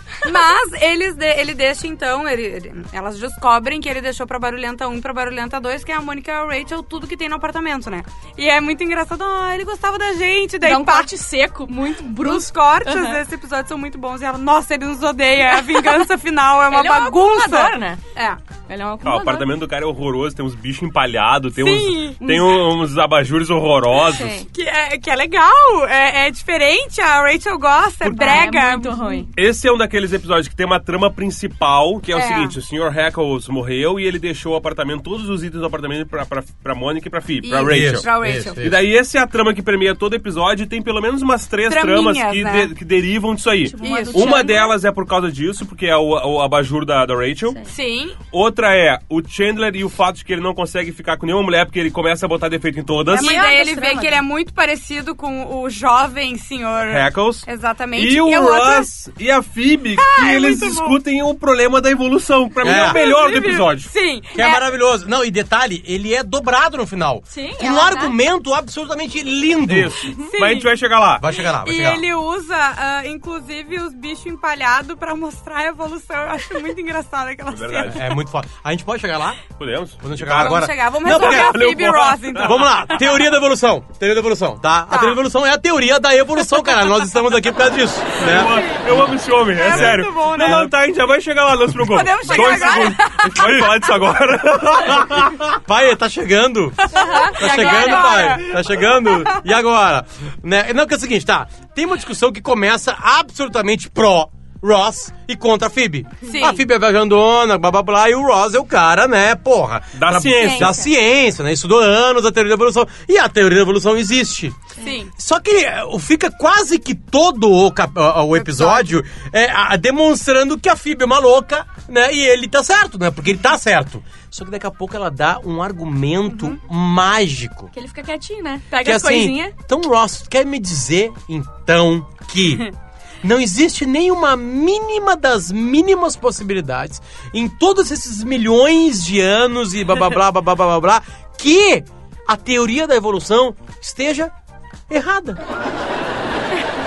Mas eles de- ele deixa, então, ele- ele- elas descobrem que ele deixou pra Barulhenta 1 e pra Barulhenta 2, que é a Mônica e a Rachel, tudo que tem no apartamento, né? E é muito engraçado, ah, ele gostava da gente, daí Dá um parte corte seco, muito os brusco. cortes Uhum. desse episódio são muito bons. E ela, nossa, ele nos odeia, a vingança final é uma Ele é um bagunça. acumulador, né? É. Ele é um Ah, o acumulador. apartamento do cara é horroroso, tem uns bichos empalhados, tem, Sim. uns, tem um, uns abajures horrorosos. Sim. Que é, que é legal, é, é diferente, a Rachel gosta, é brega. Ah, é muito ruim. Esse é um daqueles episódios que tem uma trama principal, que é, o É. seguinte, o Sr. Heckles morreu e ele deixou o apartamento, todos os itens do apartamento pra, pra, pra Mônica e pra Phoebe, pra Isso. Rachel. Isso, Pra Rachel. isso, E daí essa é a trama que permeia todo episódio e tem pelo menos umas três Traminhas, tramas que, né? Tipo, de- que derivam disso aí. Tipo, uma Isso. do Uma Chandler. delas é por causa disso, porque é o, o abajur da, da Rachel. Sim. Outra é o Chandler e o fato de que ele não consegue ficar com nenhuma mulher porque ele começa a botar defeito em todas. É E maior daí das ele vê tramas, que ele é né? muito parecido com o jovem senhor. Heckles. Exatamente. é um E o a outra- Russ e a Phoebe, que é eles muito bom. discutem o problema da evolução. Pra mim é, É. o melhor do Inclusive, episódio. Sim. Que é, maravilhoso. Não, e detalhe, ele é dobrado no final. Sim, é Um ela tá- argumento absolutamente lindo. Isso. Mas a gente vai chegar lá. Vai chegar lá, vai E chegar lá. ele usa, ah, inclusive, os bichos empalhados pra mostrar a evolução. Eu acho muito engraçado aquela verdade. cena. É muito foda. A gente pode chegar lá? Podemos? Então Podemos chegar lá Vamos agora? chegar, vamos Não, resolver a porque- Phoebe Ross, então. Vamos lá, teoria da evolução. Teoria da evolução, tá? A Tá. teoria da evolução é a teoria da evolução, cara. Nós estamos aqui por causa disso, Eu né? amo- Eu amo esse homem, é, muito sério. bom, né? Não, não, tá, a gente já vai chegar lá, não se preocupe. Podemos chegar Dois agora? segundos. A gente pode falar disso agora. Pai, tá chegando. Tá chegando, pai. Tá chegando. E agora? Né? Não, que é o seguinte, tá? Tem uma discussão que começa absolutamente pró. Ross e contra a Phoebe. Sim. A Phoebe é vagandona, blá blá blá, e o Ross é o cara, né, porra. Da ciência. Da ciência, né? Estudou anos a teoria da evolução. E a teoria da evolução existe. Sim. Só que eh, fica quase que todo o, cap- ah, ah, o episódio eh, ah, demonstrando que a Phoebe é uma louca, né? E ele tá certo, né? Porque ele tá certo. Só que daqui a pouco ela dá um argumento mágico. Que ele fica quietinho, né? Pega Que é as assim, coisinhas. então Ross, tu quer me dizer, então, que não existe nenhuma mínima das mínimas possibilidades em todos esses milhões de anos e blá blá blá blá blá blá blá, blá que a teoria da evolução esteja errada.